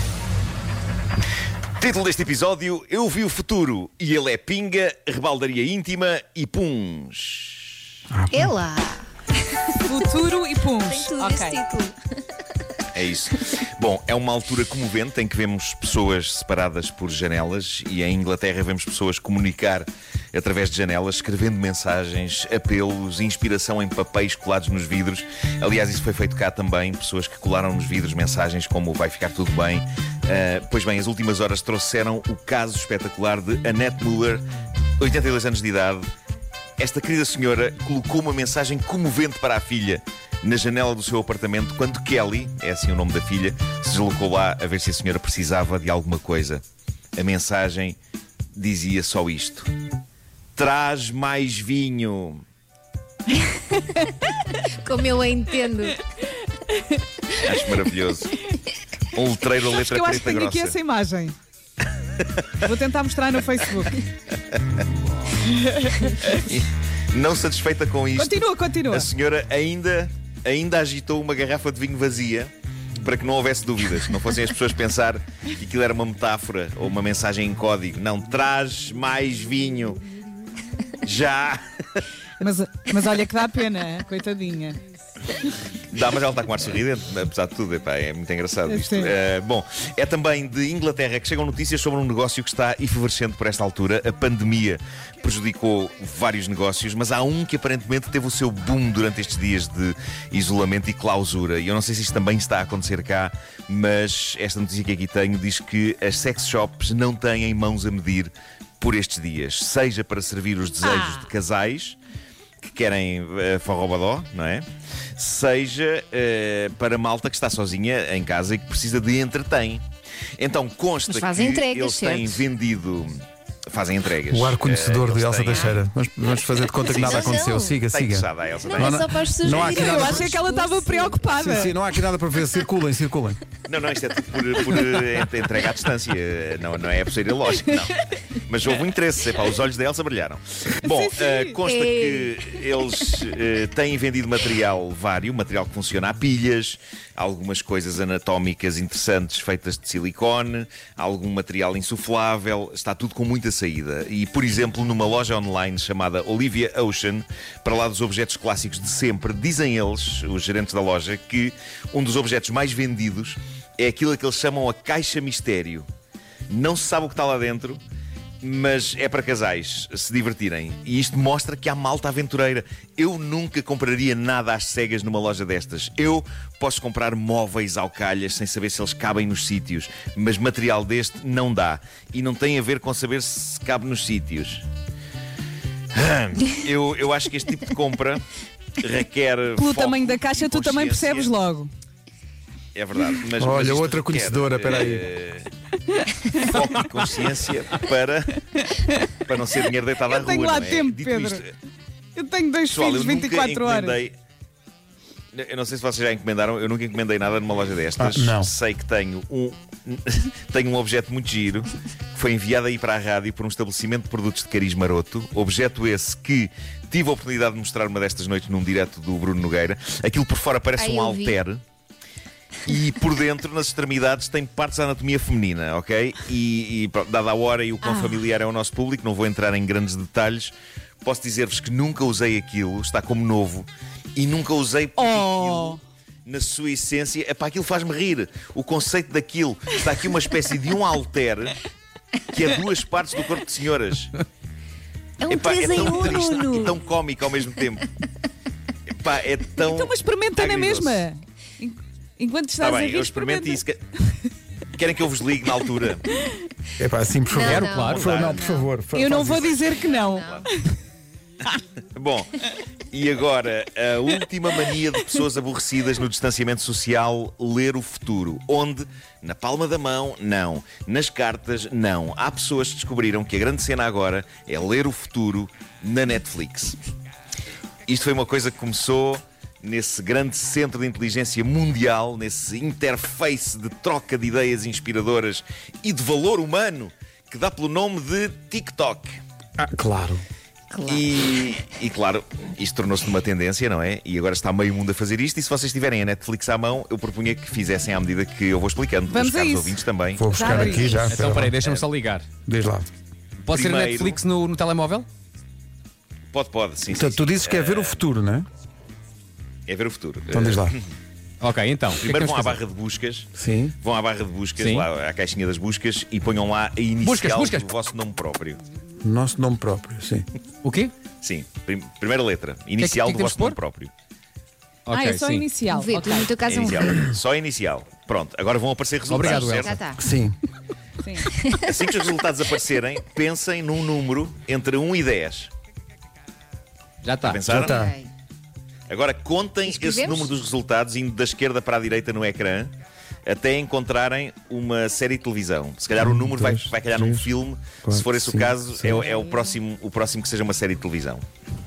Título deste episódio: Eu vi o futuro e ele é pinga, rebaldaria íntima e puns. É lá. Futuro e puns. Tudo tipo. Ok. esse título. É isso. Bom, é uma altura comovente em que vemos pessoas separadas por janelas e em Inglaterra vemos pessoas comunicar através de janelas, escrevendo mensagens, apelos, inspiração em papéis colados nos vidros. Aliás, isso foi feito cá também, pessoas que colaram nos vidros mensagens como vai ficar tudo bem. Ah, pois bem, as últimas horas trouxeram o caso espetacular de Annette Muller, 82 anos de idade, Esta querida senhora colocou uma mensagem comovente para a filha na janela do seu apartamento quando Kelly, é assim o nome da filha, se deslocou lá a ver se a senhora precisava de alguma coisa. A mensagem dizia só isto: Traz mais vinho. Como eu a entendo. Acho maravilhoso. Um letreiro a Sabes que letra eu acho preta que tenho aqui grossa. essa imagem. Vou tentar mostrar no Facebook. Não satisfeita com isto, Continua, continua. a senhora ainda, ainda agitou uma garrafa de vinho vazia para que não houvesse dúvidas, que não fossem as pessoas pensar que aquilo era uma metáfora ou uma mensagem em código. Não, traz mais vinho. Já! Mas, mas olha que dá pena, hein? coitadinha. Dá, mas ela está com ar sorridente, apesar de tudo, epá, é muito engraçado isto. Sim. Eh, bom, é também de Inglaterra que chegam notícias sobre um negócio que está efervescente por esta altura. A pandemia prejudicou vários negócios, mas há um que aparentemente teve o seu boom durante estes dias de isolamento e clausura. E eu não sei se isto também está a acontecer cá, mas esta notícia que aqui tenho diz que as sex shops não têm mãos a medir por estes dias, seja para servir os desejos Ah. de casais que querem eh, forrobadó, não é? Seja eh, para malta que está sozinha em casa e que precisa de entretém. Então consta Mas fazem que entregas, eles têm certo? vendido. Fazem entregas. O ar conhecedor Eh, de eles Elsa têm- Teixeira. Vamos, vamos fazer de conta que Sim, nada não, aconteceu. não. Siga, Está siga. interessada Eh, a Elsa Não Teixeira. é Não, só para as pessoas não há rirem. aqui nada Eu para- achei é que ela estava preocupada. Sim, sim, não há aqui nada para ver. Circulem, circulem. Não, não, isto é tudo por, por, eh, ent- entrega à distância. Não, não é a pulseira, lógico, não. Mas houve um interesse, epá, os olhos da Elsa brilharam. Bom, Sim, É. sim. eh, consta Ei. que eles eh, têm vendido material vário, material que funciona a pilhas, algumas coisas anatómicas interessantes feitas de silicone, algum material insuflável, está tudo com muita saída. E, por exemplo, numa loja online chamada Olivia Ocean, para lá dos objetos clássicos de sempre, dizem eles, os gerentes da loja, que um dos objetos mais vendidos é aquilo a que eles chamam a caixa mistério. Não se sabe o que está lá dentro, mas é para casais se divertirem. E isto mostra que há malta aventureira. Eu nunca compraria nada às cegas numa loja destas. Eu posso comprar móveis ao calhas sem saber se eles cabem nos sítios, mas material deste não dá. E não tem a ver com saber se cabe nos sítios. Eu, eu acho que este tipo de compra requer. Pelo foco tamanho da caixa, e tu também consciência. percebes logo. É verdade. Mas, Olha, mas isto outra requer, conhecedora, espera aí. eh, Foco e consciência para, para não ser dinheiro deitado Eu à rua. tenho lá não é? tempo, Dito Pedro. isto, Eu tenho dois pessoal, filhos, eu nunca 24 horas. encomendei. um Eu não sei se vocês já encomendaram, eu nunca encomendei nada numa loja destas. Ah, não. Sei que tenho um, tenho um objeto muito giro que foi enviado aí para a rádio por um estabelecimento de produtos de cariz maroto. Objeto esse que tive a oportunidade de mostrar uma destas noites num direto do Bruno Nogueira. Aquilo por fora parece Ah, Ai, um eu vi. alter. E por dentro, nas extremidades, tem partes da anatomia feminina, ok? E, e pronto, dada a hora e o Ah. quão familiar é o nosso público, não vou entrar em grandes detalhes. Posso dizer-vos que nunca usei aquilo, está como novo, e nunca usei porque Oh. aquilo, na sua essência, epá, aquilo faz-me rir. O conceito daquilo está aqui uma espécie de um alter que é duas partes do corpo de senhoras. É um Epá, é 3 em tão 1, triste e Nuno. tão cómico ao mesmo tempo. Epá, é tão. Então, mas experimenta na agridoce. mesma. En- Enquanto Está estás a bem, rir, eu experimento experimenta. isso. Querem que eu vos ligue na altura? É pá, sim, por favor. Quero, não, claro. Por favor, não. Não, por favor. fa- Eu não faz vou isso. dizer que não. Bom, e agora a última mania de pessoas aborrecidas no distanciamento social: ler o futuro. Onde? Na palma da mão, não. Nas cartas, não. Há pessoas que descobriram que a grande cena agora é ler o futuro na Netflix. Isto foi uma coisa que começou nesse grande centro de inteligência mundial, nesse interface de troca de ideias inspiradoras e de valor humano que dá pelo nome de TikTok. Ah, claro. Claro. E, e, claro, isto tornou-se uma tendência, não é? E agora está meio mundo a fazer isto. E se vocês tiverem a Netflix à mão, eu propunha que fizessem à medida que eu vou explicando. Vamos Os a caros isso. ouvintes também. Vou buscar Claro. aqui já. Então, peraí, deixa-me só ligar. Diz lá. Pode ser Primeiro- Netflix no, no telemóvel? Pode, pode, sim. Então Portanto, sim, tu sim. dizes que é ver o futuro, não é? É ver o futuro. Então diz lá. Ok, então. o que é que Primeiro temos vão que à fazer? barra de buscas. Sim. Vão à barra de buscas, Sim. lá à caixinha das buscas e ponham lá a inicial Buscas, buscas. do vosso nome próprio. Nosso nome próprio, sim. O quê? Sim, prim- primeira letra. Inicial que é do que temos vosso que pôr? nome próprio. Ok, ah, é só sim. inicial. Um V, ok. no teu caso é um V. Inicial. Só inicial. Pronto, agora vão aparecer resultados. Obrigado, certo? Elsa. Já está. Sim. Sim. Assim que os resultados aparecerem, pensem num número entre 1 e 10. Já Ah, está. Pensaram? Já está. Ok. Agora contem esse Escrevemos? número dos resultados indo da esquerda para a direita no ecrã até encontrarem uma série de televisão. Se calhar o número vai, Hum, dois, vai calhar num três, filme, quatro, se for esse cinco, o caso, é, seis. o- é o, próximo, o próximo que seja uma série de televisão.